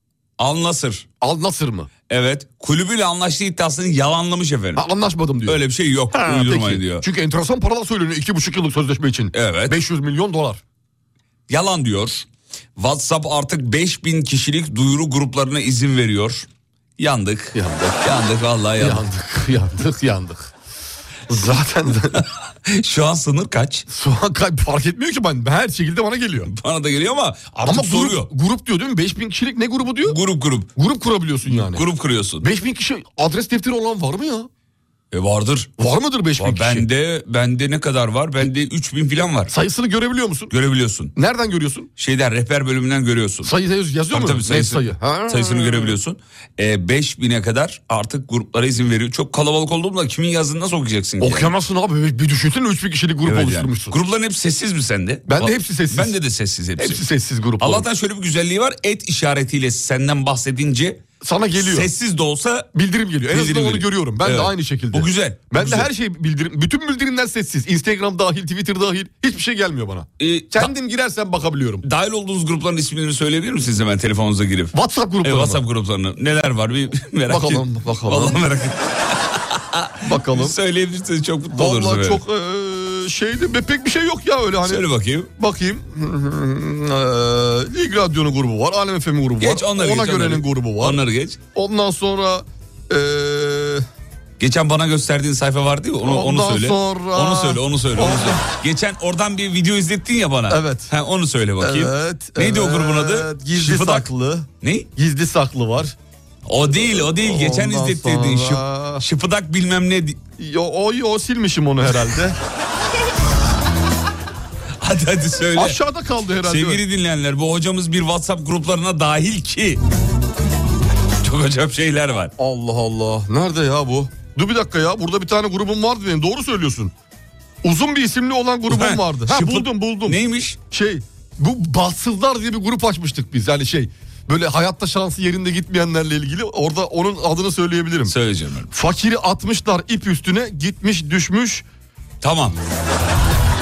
Al Nasır. Al Nasır mı? Evet. Kulübüyle anlaştığı iddiasını yalanlamış efendim. Ha, anlaşmadım diyor. Öyle bir şey yok. Ha, Uydurmayın peki. diyor. Çünkü enteresan paralar söyleniyor iki buçuk yıllık sözleşme için. Evet. 500 milyon dolar. Yalan diyor. WhatsApp artık 5000 kişilik duyuru gruplarına izin veriyor. Yandık. Yandık. Yandık vallahi yandık. Yandık, yandık, yandık. Zaten Şu an sınır kaç? şu an kay- fark etmiyor ki ben. Her şekilde bana geliyor. Bana da geliyor ama artık Ama soruyor. grup, grup diyor değil mi? 5000 kişilik ne grubu diyor? Grup grup. Grup kurabiliyorsun yani. Grup kuruyorsun. 5000 kişi adres defteri olan var mı ya? E vardır. Var mıdır 5000 Var, kişi? Bende bende ne kadar var? Bende 3000 falan var. Sayısını görebiliyor musun? Görebiliyorsun. Nereden görüyorsun? Şeyden rehber bölümünden görüyorsun. Sayı yaz- yazıyor Tabii mu? tabii Net sayısı- sayı. Ha. sayısını görebiliyorsun. E, 5000'e kadar artık gruplara izin veriyor. Çok kalabalık olduğunda kimin yazdığını nasıl okuyacaksın ki? Okuyamazsın abi. Bir düşünsene 3000 kişilik grup Evet yani. oluşturmuşsun. Grupların hepsi sessiz mi sende? Ben de Bak- hepsi sessiz. Bende de sessiz hepsi. Hepsi sessiz grup. Allah'tan şöyle bir güzelliği var. Et işaretiyle senden bahsedince Sana geliyor. sessiz de olsa Bildirim geliyor. En Bildirim azından onu geliyor. görüyorum. Ben Evet. de aynı şekilde. Bu güzel, bu Ben de güzel. her şey bildirim. Bütün bildirimler sessiz. Instagram dahil, Twitter dahil. Hiçbir şey gelmiyor bana. e, ta- Kendim girersem bakabiliyorum. dahil olduğunuz grupların ismini söyleyebilir misiniz hemen telefonunuza girip? WhatsApp E, grupları. WhatsApp gruplarını. Neler var bir merak et- Bakalım, bakalım. Vallahi merak ettim. Bakalım. Söyleyebilirseniz çok mutlu oluruz. Vallahi efendim. çok eee, şeydi. be- Pek bir şey yok ya öyle hani. Söyle bakayım. Bakayım. Hmm, eee, Lig Radyo'nun grubu var. Alem FM'in grubu Geç var. onları Ona geç. görenin onları. grubu var. Onları geç. Ondan sonra e, eee, Geçen bana gösterdiğin sayfa vardı ya onu, onu Ondan söyle. sonra- Onu söyle onu söyle onu Ondan- söyle. Geçen oradan bir video izlettin ya bana. Evet. Ha, onu söyle bakayım. evet. Neydi o evet, grubun adı? Gizli Şıfıdak. saklı. Ne? Gizli saklı var. O değil o değil. Geçen Ondan izlettirdin. sonra- Şıp, şıpıdak bilmem ne. di- Yo, o, yo silmişim onu herhalde. Hadi hadi söyle. Aşağıda kaldı herhalde. Sevgili dinleyenler bu hocamız bir WhatsApp gruplarına dahil ki. Çok acayip şeyler var. Allah Allah. Nerede ya bu? Dur bir dakika ya. Burada bir tane grubum vardı benim. Doğru söylüyorsun. Uzun bir isimli olan grubum Ha, vardı. Ha, şıpı- buldum buldum. Neymiş? Şey bu bahtsızlar diye bir grup açmıştık biz. Yani şey böyle hayatta şansı yerinde gitmeyenlerle ilgili. Orada onun adını söyleyebilirim. Söyleyeceğim ben. Fakiri atmışlar ip üstüne gitmiş düşmüş. Tamam.